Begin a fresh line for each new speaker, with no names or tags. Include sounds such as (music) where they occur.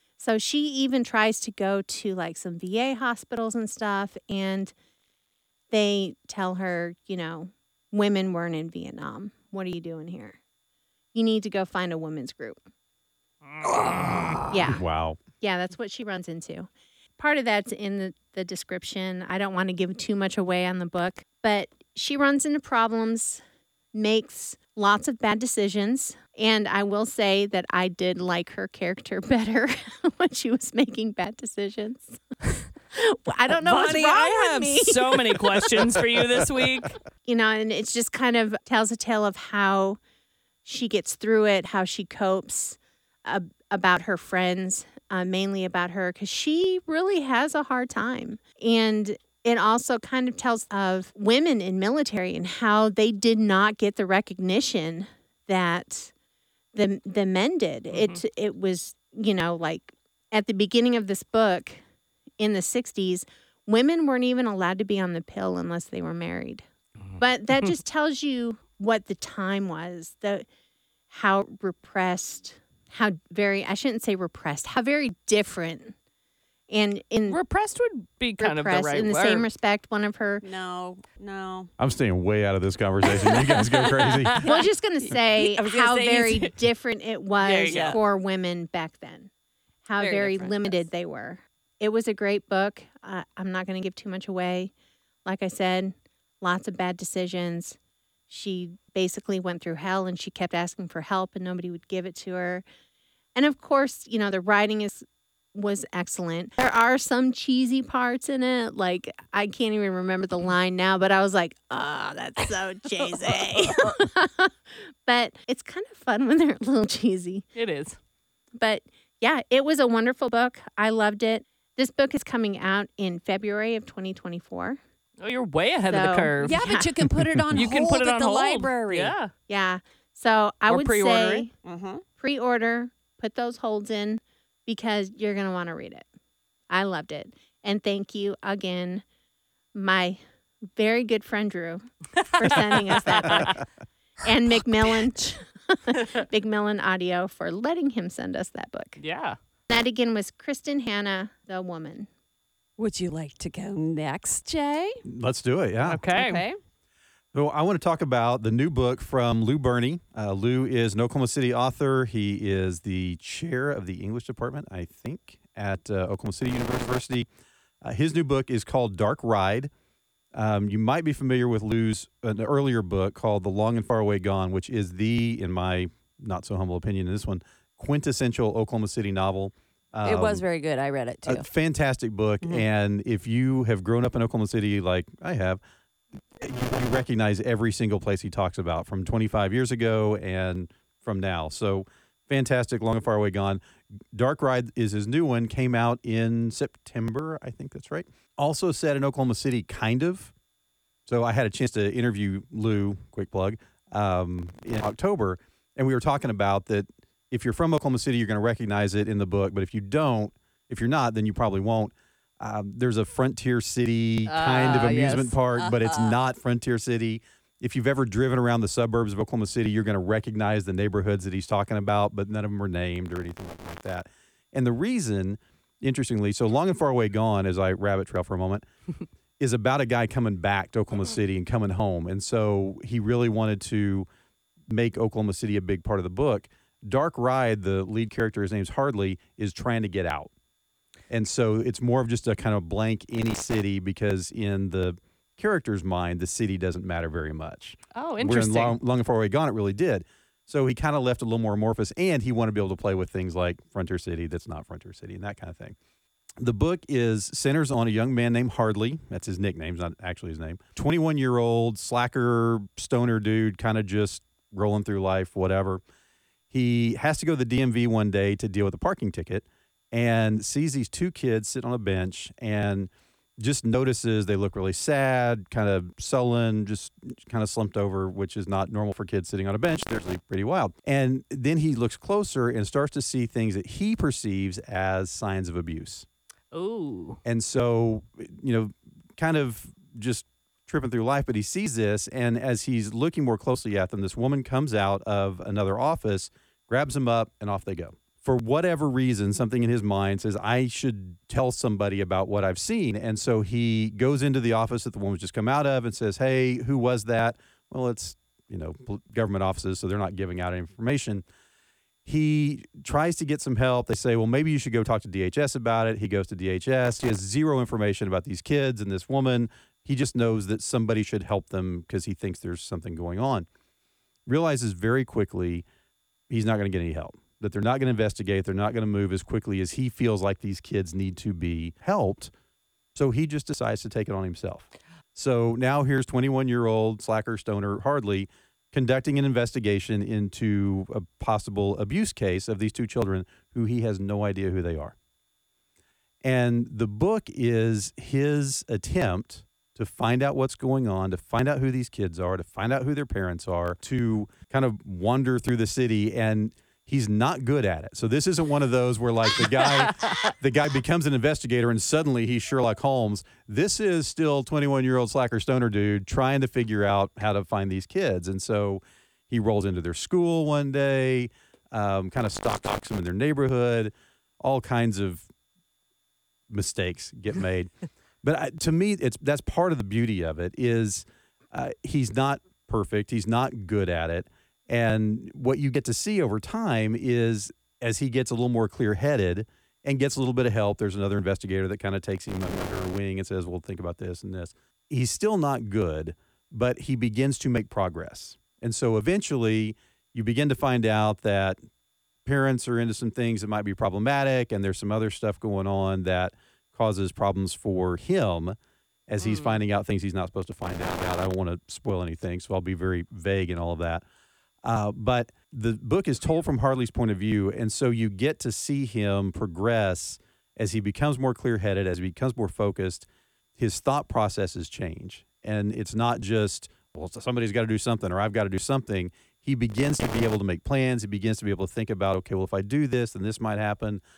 So she even tries to go to like some VA hospitals and stuff, and they tell her, you know, women weren't in Vietnam. What are you doing here? You need to go find a women's group. yeah.
(laughs)
Wow.
Yeah, that's what she runs into. Part of that's in the, the description. I don't want to give too much away on the book, but she runs into problems, makes lots of bad decisions. And I will say that I did like her character (laughs) better when she was making bad decisions. (laughs) I don't know
Bonnie,
what's wrong
I
with
have
me.
so
(laughs)
many questions for you this week.
you know, and it's just kind of tells a tale of how she gets through it, how she copes uh, about her friends, uh, mainly about her, because she really has a hard time. And it also kind of tells of women in military and how they did not get the recognition that the the men did.
Mm-hmm.
It it was you know like at the beginning of this book in the 60s
Mm-hmm. (laughs)
women weren't even allowed to be on the pill unless they were married but that just tells you what the time was, the how repressed, how very I shouldn't say repressed, how very different. And in
Repressed would be kind of the
repressed,
right
in the
word.
same respect, one
(laughs)
of her
No, no.
I'm staying way out of this conversation. You guys go
(laughs)
crazy.
Well, I was just gonna say
I was gonna
how
say-
very different it
There you
was
go.
for women back then. How
Very
very,
different,
limited
yes.
they were. It was a great book. Uh, I'm not gonna give too much away. Like I said, lots of bad decisions. She basically went through hell, and she kept asking for help, and nobody would give it to her. And of course, you know the writing is was excellent. There are some cheesy parts in it. Like I can't even remember the line now, but I was like, "Oh, that's so
(laughs)
cheesy." (laughs) but it's kind of fun when they're a little cheesy.
It is.
But yeah, it was a wonderful book. I loved it. This book is coming out in February of 2024.
Oh, you're way ahead of the
So-
curve.
Yeah, but you can put it on
You
hold
can put it
at
on
the
hold.
library.
Yeah.
Yeah. So I
Or
would
pre-order
say
it.
Mm-hmm.
pre-order, put those holds in because you're going to want to read it. I loved it. And thank you again, my very good friend Drew, for sending us that
(laughs)
book. And McMillan, (laughs) McMillan Audio for letting him send us that book.
Yeah.
That again was Kristen Hanna, the woman.
Would you like to go next, Jay?
Let's do it. Yeah.
Okay.
So I want to talk about the new book from Lou Burney. Uh, Lou is an Oklahoma City author. He is the chair of the English department, I think, at uh, Oklahoma City University. Uh, his new book is called Dark Ride. Um, you might be familiar with Lou's an earlier book called The Long and Far Away Gone, which is the, in my not so humble opinion, in this one quintessential Oklahoma City novel.
it
Um,
was very good. I read it too.
uh,
Mm-hmm.
a fantastic book. And if you have grown up in Oklahoma City like I have, you you recognize every single place he talks about from 25 years ago and from now. So fantastic, long and far away gone. Dark Ride is his new one, came out in September. I think that's right. Also set in Oklahoma City, kind of. So I had a chance to interview Lou, quick plug, um, in October. And we were talking about that if you're from Oklahoma City, you're going to recognize it in the book. But if you don't, if you're not, then you probably won't. Um, there's a Frontier City kind of
Ah,
amusement
yes.
park, but
(laughs)
it's not Frontier City. If you've ever driven around the suburbs of Oklahoma City, you're going to recognize the neighborhoods that he's talking about, but none of them are named or anything like that. And the reason, interestingly, so Long and Far Away Gone, as I rabbit trail for a moment, is about a guy coming back to Oklahoma City and coming home. And so he really wanted to make Oklahoma City a big part of the book. Dark Ride, the lead character, his name's Hardley, is trying to get out. And so it's more of just a kind of blank any city because in the character's mind, the city doesn't matter very much.
Oh,
Where in
interesting.
long, long and Far Away Gone, it really did. So he kind of left a little more amorphous, and he wanted to be able to play with things like Frontier City that's not Frontier City and that kind of thing. The book is centers on a young man named Hardley. That's his nickname, it's not actually his name. 21 year old slacker, stoner dude, kind of just rolling through life, whatever. He has to go to the DMV one day to deal with a parking ticket and sees these two kids sit on a bench and just notices they look really sad, kind of sullen, just kind of slumped over, which is not normal for kids sitting on a bench. They're usually pretty wild. And then he looks closer and starts to see things that he perceives as signs of abuse.
Ooh.
And so, you know, kind of just tripping through life, but he sees this. And as he's looking more closely at them, this woman comes out of another office, grabs him up, and off they go. For whatever reason, something in his mind says, I should tell somebody about what I've seen. And so he goes into the office that the woman's just come out of and says, Hey, who was that? Well, it's, you know, pol- government offices, so they're not giving out any information he tries to get some help. They say, well, maybe you should go talk to DHS about it. He goes to DHS. He has zero information about these kids and this woman. He just knows that somebody should help them because he thinks there's something going on. Realizes very quickly he's not going to get any help, that they're not going to investigate. They're not going to move as quickly as he feels like these kids need to be helped. So he just decides to take it on himself. So now here's 21 year old slacker stoner Hardley conducting an investigation into a possible abuse case of these two children who he has no idea who they are. And the book is his attempt to find out what's going on, to find out who these kids are, to find out who their parents are, to kind of wander through the city. And He's not good at it. So this isn't one of those where like the guy (laughs) the guy becomes an investigator and suddenly he's Sherlock Holmes. This is still 21-year-old slacker stoner dude trying to figure out how to find these kids. And so he rolls into their school one day, um, kind of stalk stalks them in their neighborhood. All kinds of mistakes get made. but I, to me, it's that's part of the beauty of it is uh, he's not perfect. He's not good at it. And what you get to see over time is as he gets a little more clear headed and gets a little bit of help, there's another investigator that kind of takes him under her wing and says, Well, think about this and this. He's still not good, but he begins to make progress. And so eventually you begin to find out that parents are into some things that might be problematic and there's some other stuff going on that causes problems for him as he's finding out things he's not supposed to find out about. I don't want to spoil anything, so I'll be very vague in all of that. Uh, but the book is told from Harley's point of view, and so you get to see him progress as he becomes more clear-headed, as he becomes more focused. His thought processes change, and it's not just well somebody's got to do something or I've got to do something. He begins to be able to make plans. He begins to be able to think about okay, well if I do this, then this might happen,